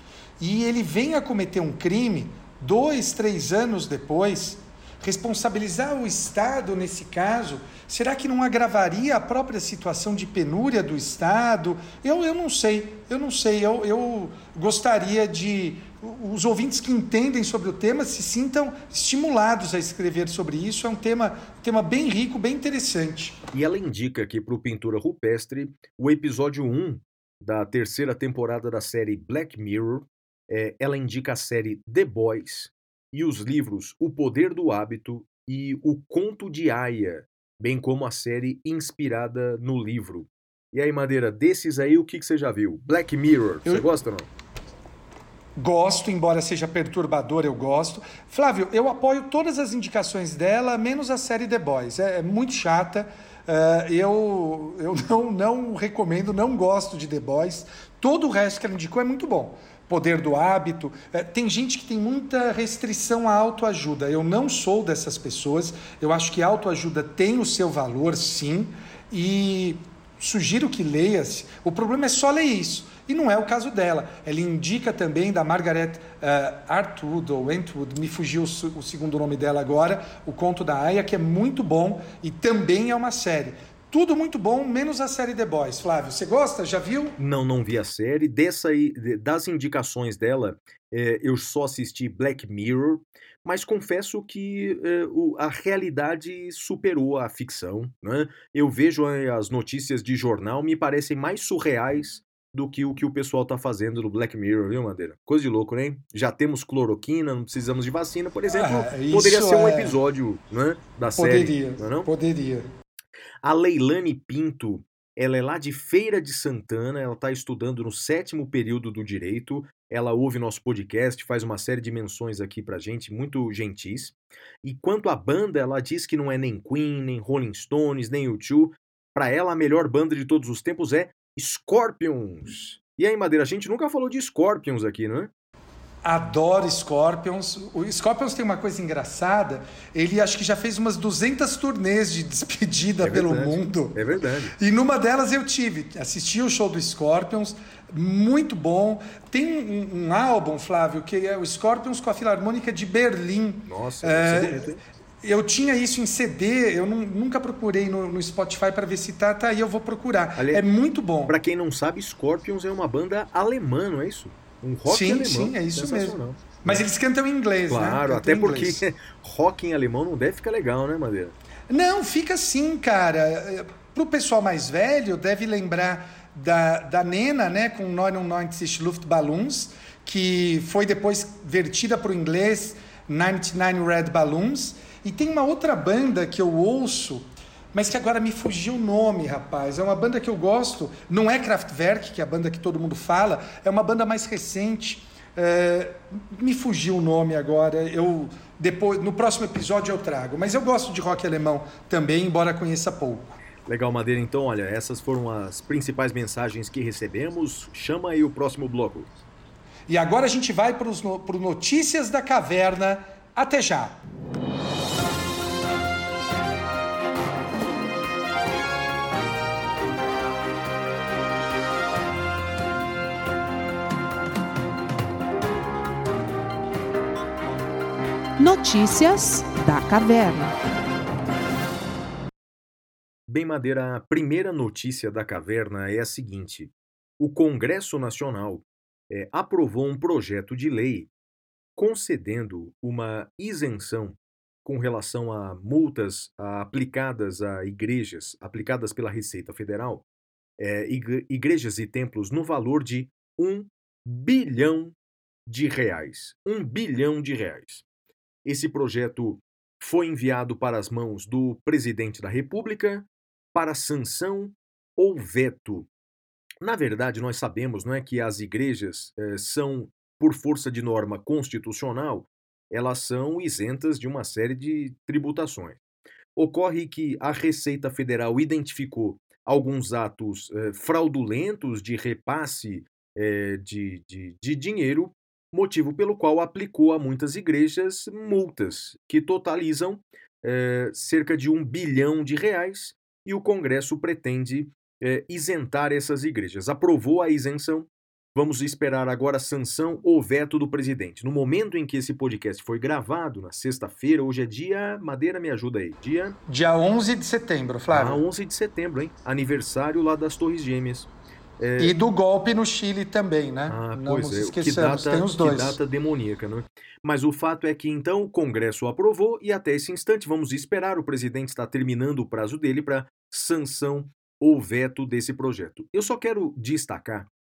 e ele vem a cometer um crime dois, três anos depois. Responsabilizar o Estado nesse caso Será que não agravaria a própria situação de penúria do Estado? Eu, eu não sei, eu não sei. Eu, eu gostaria de. Os ouvintes que entendem sobre o tema se sintam estimulados a escrever sobre isso. É um tema, tema bem rico, bem interessante. E ela indica aqui para o Pintura Rupestre o episódio 1 da terceira temporada da série Black Mirror. É, ela indica a série The Boys e os livros O Poder do Hábito e O Conto de Aya, bem como a série inspirada no livro. E aí, Madeira, desses aí, o que, que você já viu? Black Mirror, você eu... gosta ou não? Gosto, embora seja perturbador, eu gosto. Flávio, eu apoio todas as indicações dela, menos a série The Boys. É, é muito chata. Uh, eu eu não, não recomendo, não gosto de The Boys. Todo o resto que ela indicou é muito bom poder do hábito. É, tem gente que tem muita restrição à autoajuda. Eu não sou dessas pessoas. Eu acho que a autoajuda tem o seu valor, sim, e sugiro que leia-se. O problema é só ler isso. E não é o caso dela. Ela indica também da Margaret uh, ou Entwood, me fugiu o, o segundo nome dela agora, o Conto da Aya, que é muito bom e também é uma série. Tudo muito bom, menos a série The Boys. Flávio, você gosta? Já viu? Não, não vi a série. Dessa aí, das indicações dela, é, eu só assisti Black Mirror, mas confesso que é, o, a realidade superou a ficção. Né? Eu vejo as notícias de jornal, me parecem mais surreais do que o que o pessoal tá fazendo no Black Mirror, viu, Madeira? Coisa de louco, né? Já temos cloroquina, não precisamos de vacina, por exemplo. Ah, poderia ser um é- episódio né, da Poderia, série, não é poderia. A Leilane Pinto, ela é lá de Feira de Santana, ela está estudando no sétimo período do direito. Ela ouve nosso podcast, faz uma série de menções aqui pra gente, muito gentis. E quanto à banda, ela diz que não é nem Queen, nem Rolling Stones, nem U2. Pra ela, a melhor banda de todos os tempos é Scorpions. E aí, Madeira, a gente nunca falou de Scorpions aqui, não é? Adoro Scorpions. O Scorpions tem uma coisa engraçada. Ele acho que já fez umas 200 turnês de despedida É pelo verdade. mundo. É verdade. E numa delas eu tive, assisti o show do Scorpions, muito bom. Tem um, um álbum, Flávio, que é o Scorpions com a Filarmônica de Berlim. Nossa, É, eu tinha isso em CD, eu nu- nunca procurei no, no Spotify para ver se tá, tá aí, eu vou procurar. Ali- É muito bom. Pra quem não sabe, Scorpions é uma banda alemã, não é isso? Um rock Sim, alemão. sim, é isso mesmo. Mas eles cantam em inglês, né? Claro, até porque inglês. rock em alemão não deve ficar legal, né, Madeira? Não, fica assim, cara. Pro pessoal mais velho, deve lembrar da, da Nena, né, com 99 Luftballons, que foi depois vertida para o inglês 99 Red Balloons. E tem uma outra banda que eu ouço, mas que agora me fugiu o nome, rapaz. É uma banda que eu gosto, não é Kraftwerk, que é a banda que todo mundo fala, é uma banda mais recente. É, me fugiu o nome agora. Eu depois no próximo episódio eu trago. Mas eu gosto de rock alemão também, embora conheça pouco. Legal, Madeira. Então, olha, essas foram as principais mensagens que recebemos. Chama aí o próximo bloco. E agora a gente vai para pro Notícias da Caverna. Até já! Notícias da Caverna. Bem, Madeira, a primeira notícia da caverna é a seguinte: o Congresso Nacional eh, aprovou um projeto de lei concedendo uma isenção com relação a multas aplicadas a igrejas, aplicadas pela Receita Federal, igre- igrejas e templos no valor de um bilhão de reais. Um bilhão de reais. Esse projeto foi enviado para as mãos do presidente da República para sanção ou veto. Na verdade, nós sabemos não é, que as igrejas eh, são, por força de norma constitucional, elas são isentas de uma série de tributações. Ocorre que a Receita Federal identificou alguns atos eh, fraudulentos de repasse eh, de, de, de dinheiro, motivo pelo qual aplicou a muitas igrejas multas que totalizam eh, cerca de um bilhão de reais e o Congresso pretende eh, isentar essas igrejas. Aprovou a isenção. Vamos esperar agora a sanção ou veto do presidente. No momento em que esse podcast foi gravado, na sexta-feira, hoje é dia. Madeira, me ajuda aí. Dia Dia 11 de setembro, ah, Flávio. 11 de setembro, hein? Aniversário lá das Torres Gêmeas. E do golpe no Chile também, né? Ah, Não pois nos é. Que esqueçamos, data, tem os que dois. data demoníaca, não é? Mas o fato é que então o Congresso aprovou e até esse instante vamos esperar. O presidente está terminando o prazo dele para sanção ou veto desse projeto. Eu só quero destacar